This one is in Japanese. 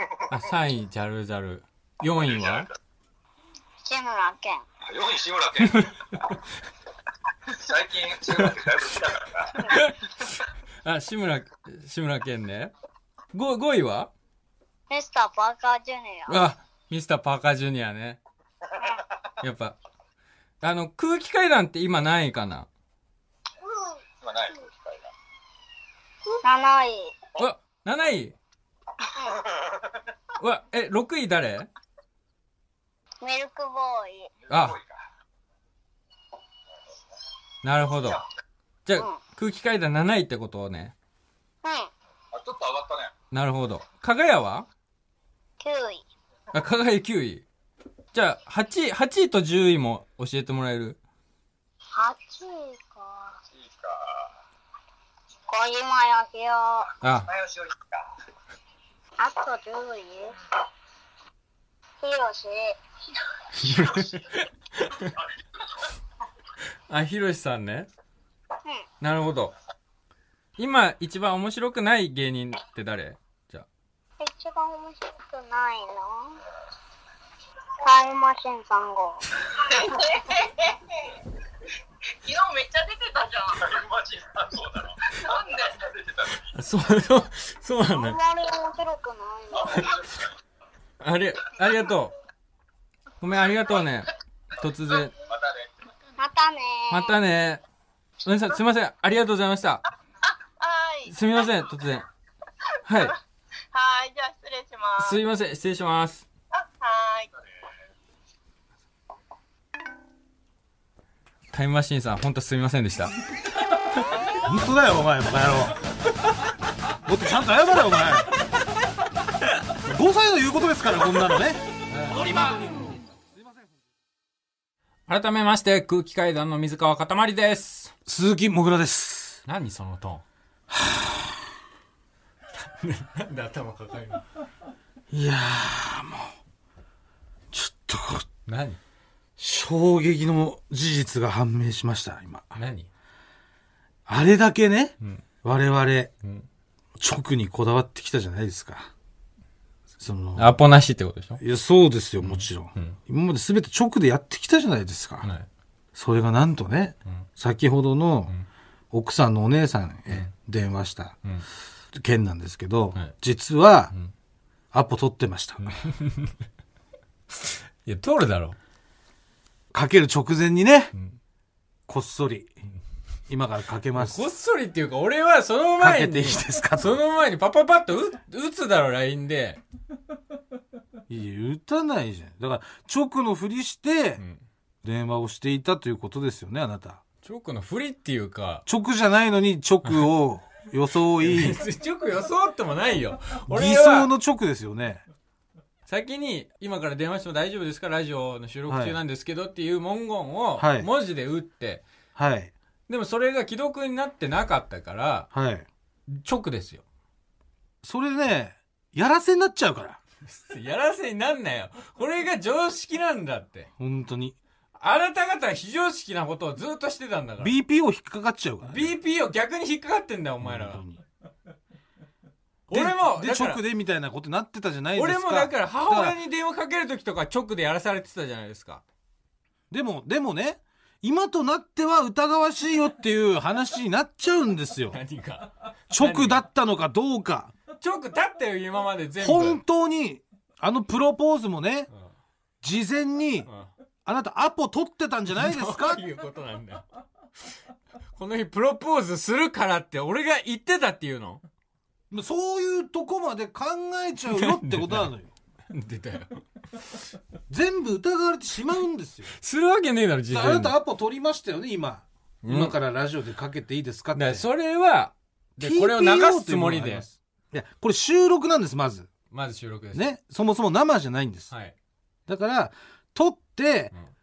あ、3位、ジャルジャル。4位は志村けん。平4位志村けん最近志村けんだいぶ来たからなあ、志村、志村けんね。5、5位はミスターパーカージュニア。あ、ミスターパーカージュニアね。やっぱ。あの、空気階段って今何位かな今ないの機会が7位、うわ、7位うわ、え、6位誰ミルクボーイ。あ、なるほど。じゃうんあ、空気階段7位ってことをね。うん、あちょっと上がったねなるほど。かがやは9位。あ、加賀屋9位。じゃあ、8位、8位と10位も教えてもらえる8位か。いいか小島よしお。あ、前吉よりかあと10位。ひろし。あ、ひろしさんね。なるほど。今、一番面白くない芸人って誰じゃ一番面白くないのタイムマシン3号。昨日めっちゃ出てたじゃん。マジなそうだろ。なんであんな出てたのにそうそうそうなんあんだまり面白くないな。あれありがとうごめんありがとうね突然またね。またねー。またねお姉さんすいませんありがとうございましたはい。すみません突然はいはい、じゃあ失礼します。すいません失礼しますあはい。タイムマシーンさん本当すみませんでした本当だよお前バカ野郎もっとちゃんと謝れお前5歳の言うことですからこんなのね改めまして空気階段の水川かたまりです鈴木もぐらです何そのトーンなんで頭抱えるのいやーもうちょっと何衝撃の事実が判明しました今何あれだけね、ん我々、ん直にこだわってきたじゃないですかそのアポなしってことでしょいやそうですよもちろん、うん今まで全て直でやってきたじゃないですか、はいそれがなんとね、ん先ほどのん奥さんのお姉さんへ電話したうん件なんですけど、はい実はんアポ取ってました、いや通るだろかける直前にね、んこっそり今からかけますこっそりっていうか俺はそのか前けにていいですかそとの前にパパパッと打打つだろ LINE でいや打たないじゃんだから直のふりしてん電話をしていたということですよねあなたチョークの振りっていうか直じゃないのに直を 装いチョーク予想ってもないよ俺偽装はの直ですよね先に今から電話しても大丈夫ですかラジオの収録中なんですけどっていう文言をはい文字で打ってはいでもそれが既読になってなかったからはい直ですよそれねやらせになっちゃうからやらせになんなよこれが常識なんだって本当にあなた方は非常識なことをずっとしてたんだから BP を引っかかっちゃうから、ね、 BP を逆に引っかかってんだよお前らが本当にで俺もでだから直でみたいなことになってたじゃないですか俺もだから母だ親らに電話かけるときとか直でやらされてたじゃないですかでもでもね今となっては疑わしいよっていう話になっちゃうんですよ 何か直だったのかどうか直だったよ今まで全部本当にあのプロポーズもね事前にうんうんあなたアポ取ってたんじゃないですか どういうことなんだよこの日プロポーズするからって俺が言ってたっていうのそういうとこまで考えちゃうよってことなのよ出たよ全部疑われてしまうんですよするわけねえだろ自あな分たアポ取りましたよね今うん今からラジオでかけていいですかってだからそれはでこれを流すつもり TPO というものがあでますいやこれ収録なんですまずまず収録ですねそもそも生じゃないんです、はいだから撮って、うん